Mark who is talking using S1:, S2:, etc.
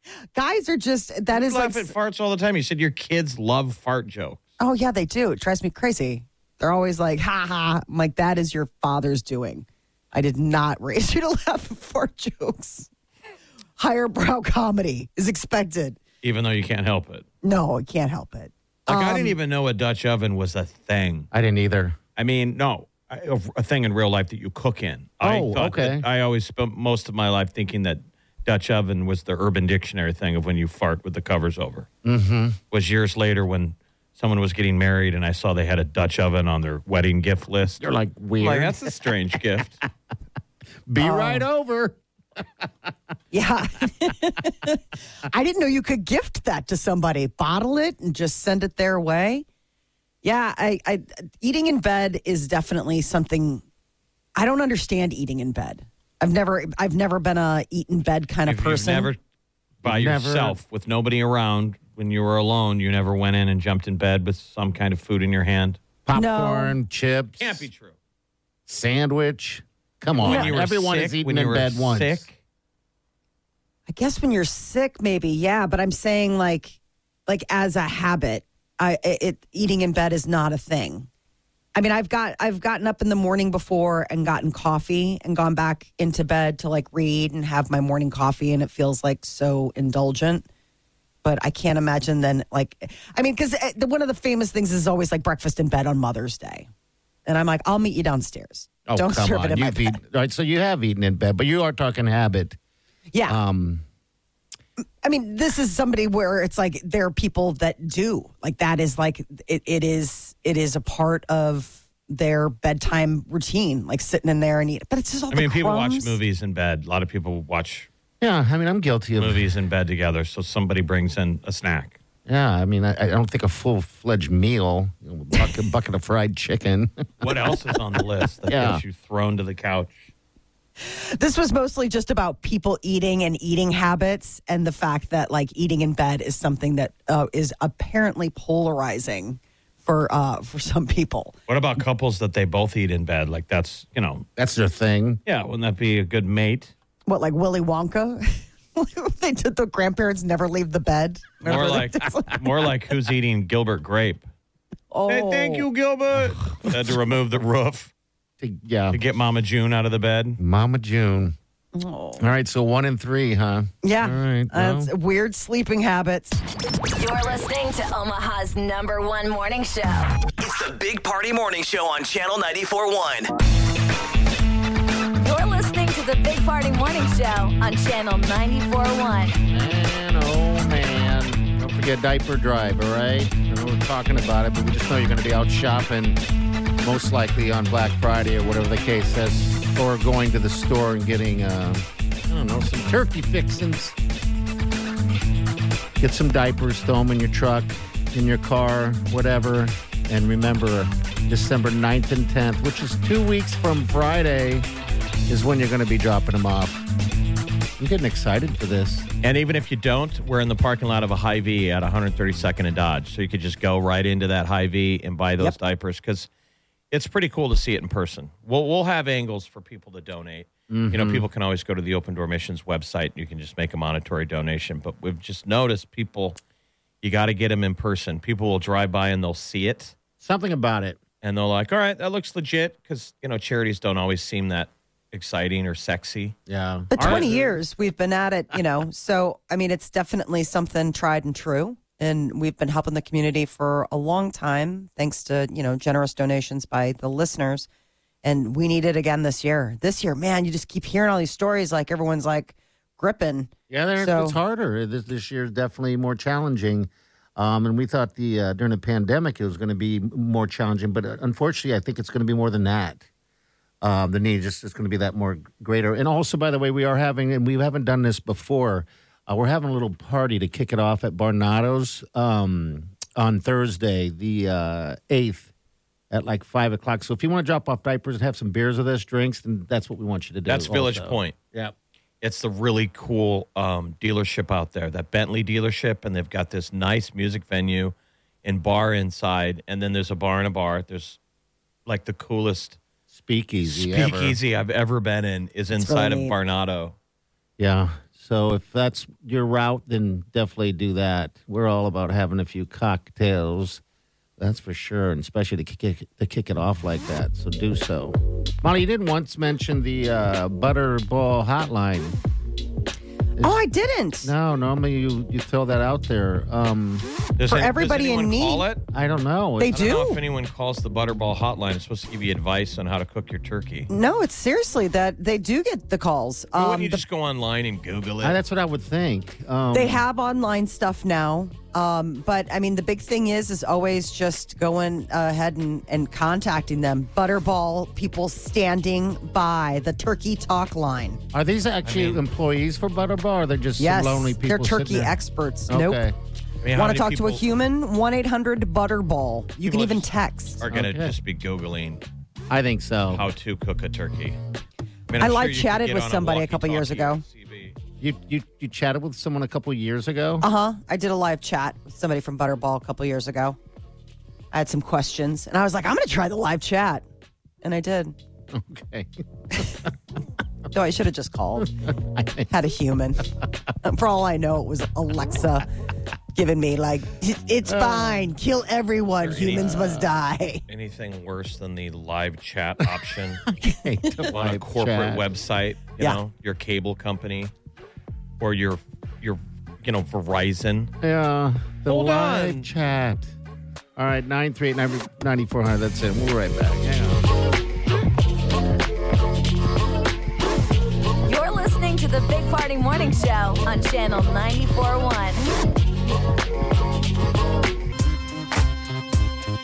S1: Guys are just that
S2: You
S1: is like
S2: laugh at farts all the time. You said your kids love fart jokes.
S1: oh yeah, they do. It drives me crazy. They're always like, ha ha. I'm like, that is your father's doing. I did not raise you to laugh at fart jokes. Higher brow comedy is expected.
S2: even though you can't help it.
S1: No, I can't help it.
S2: Like
S1: Um,
S2: I didn't even know a Dutch oven was a thing.
S3: I didn't either.
S2: I mean, no, I- a a thing in real life that you cook in. I
S3: Oh,
S2: thought
S3: okay.
S2: that- I always spent most of my life thinking that Dutch oven was the Urban Dictionary thing of when you fart with the covers over. Mm-hmm. Was years later when someone was getting married and I saw they had a Dutch oven on their wedding gift list.
S3: You're like
S2: I'm
S3: weird.
S2: like that's a strange gift.
S3: Be right over.
S1: Yeah. I didn't know you could gift that to somebody, bottle it and just send it their way. Yeah, I, I eating in bed is definitely something I don't understand eating in bed. I've never I've never been a eat in bed kind of
S2: If you've
S1: person.
S2: never by
S3: Never.
S2: yourself with nobody around when you were alone, you never went in and jumped in bed with some kind of food in your hand.
S3: Popcorn, chips,
S2: Can't be true.
S3: sandwich. Come on.
S2: When you were
S3: Everyone
S2: sick,
S3: is eating
S2: when you
S3: in
S2: were
S3: bed once.
S2: sick.
S1: I guess when you're sick maybe, yeah, but I'm saying like like as a habit, I it, it eating in bed is not a thing. I mean, I've got I've gotten up in the morning before and gotten coffee and gone back into bed to like read and have my morning coffee and it feels like so indulgent. But I can't imagine then like I mean cuz the one of the famous things is always like breakfast in bed on Mother's Day. And I'm like, I'll meet you downstairs.
S3: Oh,
S1: Don't
S3: come
S1: serve
S3: on.
S1: it in my
S3: You've
S1: bed.
S3: eaten, right, so you have eaten in bed, but you are talking habit.
S1: Yeah.
S3: Um,
S1: I mean, this is somebody where it's like there are people that do like that is like it, it is it is a part of their bedtime routine, like sitting in there and eat. But it's just all.
S2: I mean,
S1: the
S2: people watch
S1: crumbs.
S2: movies in bed. A lot of people watch
S3: yeah, I mean, I'm guilty of
S2: movies in bed together. So somebody brings in a snack.
S3: Yeah, I mean, I, I don't think a full fledged meal, you know, bucket, bucket of fried chicken.
S2: What else is on the list that
S3: Yeah.
S2: gets you thrown to the couch?
S1: This was mostly just about people eating and eating habits, and the fact that like eating in bed is something that uh, is apparently polarizing for uh, for some people.
S2: What about couples that they both eat in bed? Like that's you know,
S3: That's their thing.
S2: yeah, wouldn't that be a good mate?
S1: What like Willy Wonka? they did the grandparents never leave the bed.
S2: More
S1: Remember
S2: like
S1: that?
S2: more like who's eating Gilbert grape?
S1: oh,
S2: Hey, thank you, Gilbert. Had to remove the roof
S3: To- yeah.
S2: to get Mama June out of the bed.
S3: Mama June.
S1: Oh.
S3: All right, so one in three, huh?
S1: Yeah. Uh,
S3: All right. well.
S1: That's weird sleeping habits.
S4: You're listening to Omaha's number one morning show.
S5: It's the Big Party Morning Show on Channel 94.1.
S4: You're listening to the Big Party Morning Show on Channel 94.1.
S3: Man, oh man. Don't forget diaper drive, all right? I know we're talking about it, but we just know you're going to be out shopping most likely on Black Friday or whatever the case is, or going to the store and getting, uh, I don't know, some turkey fixings. Get some diapers, throw them in your truck, in your car, whatever. And remember, December 9th and 10th, which is two weeks from Friday, is when you're going to be dropping them off. I'm getting excited for this.
S2: And even if you don't, we're in the parking lot of a High V at 132nd and Dodge, so you could just go right into that High V and buy those diapers because it's pretty cool to see it in person. We'll we'll have angles for people to donate. You know, people can always go to the Open Door Missions website. You can just make a monetary donation, but we've just noticed people. You got to get them in person. People will drive by and they'll see it,
S3: Something about it.
S2: and they're like, "All right, that looks legit," because you know charities don't always seem that exciting or sexy.
S3: Yeah.
S1: But
S3: All right.
S1: 20 years we've been at it, you know. so, I mean, it's definitely something tried and true. And we've been helping the community for a long time, thanks to, you know, generous donations by the listeners. And we need it again this year. This year, man, you just keep hearing all these stories like everyone's like gripping.
S3: Yeah, they're-
S1: So-
S3: it's harder. This this year is definitely more challenging. Um, and we thought the uh, during the pandemic it was going to be m- more challenging, but uh, unfortunately, I think it's going to be more than that. Um, the need just is going to be that more greater. And also, by the way, we are having, and we haven't done this before. Uh, we're having a little party to kick it off at Barnado's um, on Thursday, the uh, 8th, at like 5 o'clock. So if you want to drop off diapers and have some beers with us, drinks, then that's what we want you to do.
S2: That's Village
S3: also.
S2: Point.
S3: Yeah.
S2: It's the really cool um, dealership out there, that Bentley dealership, and they've got this nice music venue and bar inside, and then there's a bar and a bar. There's like the coolest
S3: Speakeasy. ever.
S2: speakeasy I've ever been in is inside
S1: really neat.
S2: of Barnado.
S3: Yeah. So if that's your route, then definitely do that. We're all about having a few cocktails. That's for sure, and especially to kick it, to kick it off like that. So do so. Molly, you didn't once mention the uh, Butterball Hotline.
S1: Oh, I didn't.
S3: No, normally you, you throw that out there. Um,
S2: Does
S1: For
S2: an- does
S1: everybody in
S2: anyone
S1: need.
S2: Call it?
S3: I don't know.
S1: They
S2: I don't know
S1: do.
S2: if anyone calls the Butterball Hotline. It's supposed to give you advice on how to cook your turkey.
S1: No, it's seriously that they do get the calls.
S2: Why wouldn't you
S1: Um, the-
S2: just go online and Google it?
S3: I- that's what I would think. Um,
S1: they have online stuff now. Um, but I mean, the big thing is, is always just going ahead and, and contacting them. Butterball people standing by the turkey talk line.
S3: Are these actually employees for Butterball? Or are they just some
S1: Yes,
S3: lonely people?
S1: they're
S3: sitting
S1: turkey
S3: there?
S1: experts.
S3: Okay.
S1: Nope.
S2: I mean, how
S1: Want to
S2: many
S1: talk to a
S2: people
S1: human? 1 800 Butterball. You
S2: People
S1: can even
S2: just
S1: text.
S2: Are going to
S3: Okay.
S2: just be Googling
S3: I think so.
S2: how to cook a turkey. mean,
S1: I
S2: I'm sure
S1: live
S2: you could
S1: chatted
S2: get
S1: with
S2: on
S1: somebody a couple years
S2: walkie-talkie or CB.
S3: You, you you chatted with someone a couple years ago.
S1: Uh huh. I did a live chat with somebody from Butterball a couple years ago. I had some questions and I was like, I'm going to try the live chat. And I did.
S3: Okay.
S1: Though I should have just called. Had a human. For all I know, it was Alexa giving me, like, "It- it's
S6: Oh,
S1: fine. Kill everyone.
S2: there any-
S1: Humans
S6: uh,
S1: must die.
S2: Anything worse than the live chat option
S3: Okay.
S2: on a
S3: Live
S2: corporate
S3: chat.
S2: website? You
S1: Yeah.
S2: know, your cable company or your your you know Verizon.
S3: Yeah. The
S2: Hold
S3: live
S2: on.
S3: chat. All right, 938 9400. That's it. We'll be right back. Hang on.
S4: You're listening to the Big Party Morning Show on Channel 94.1.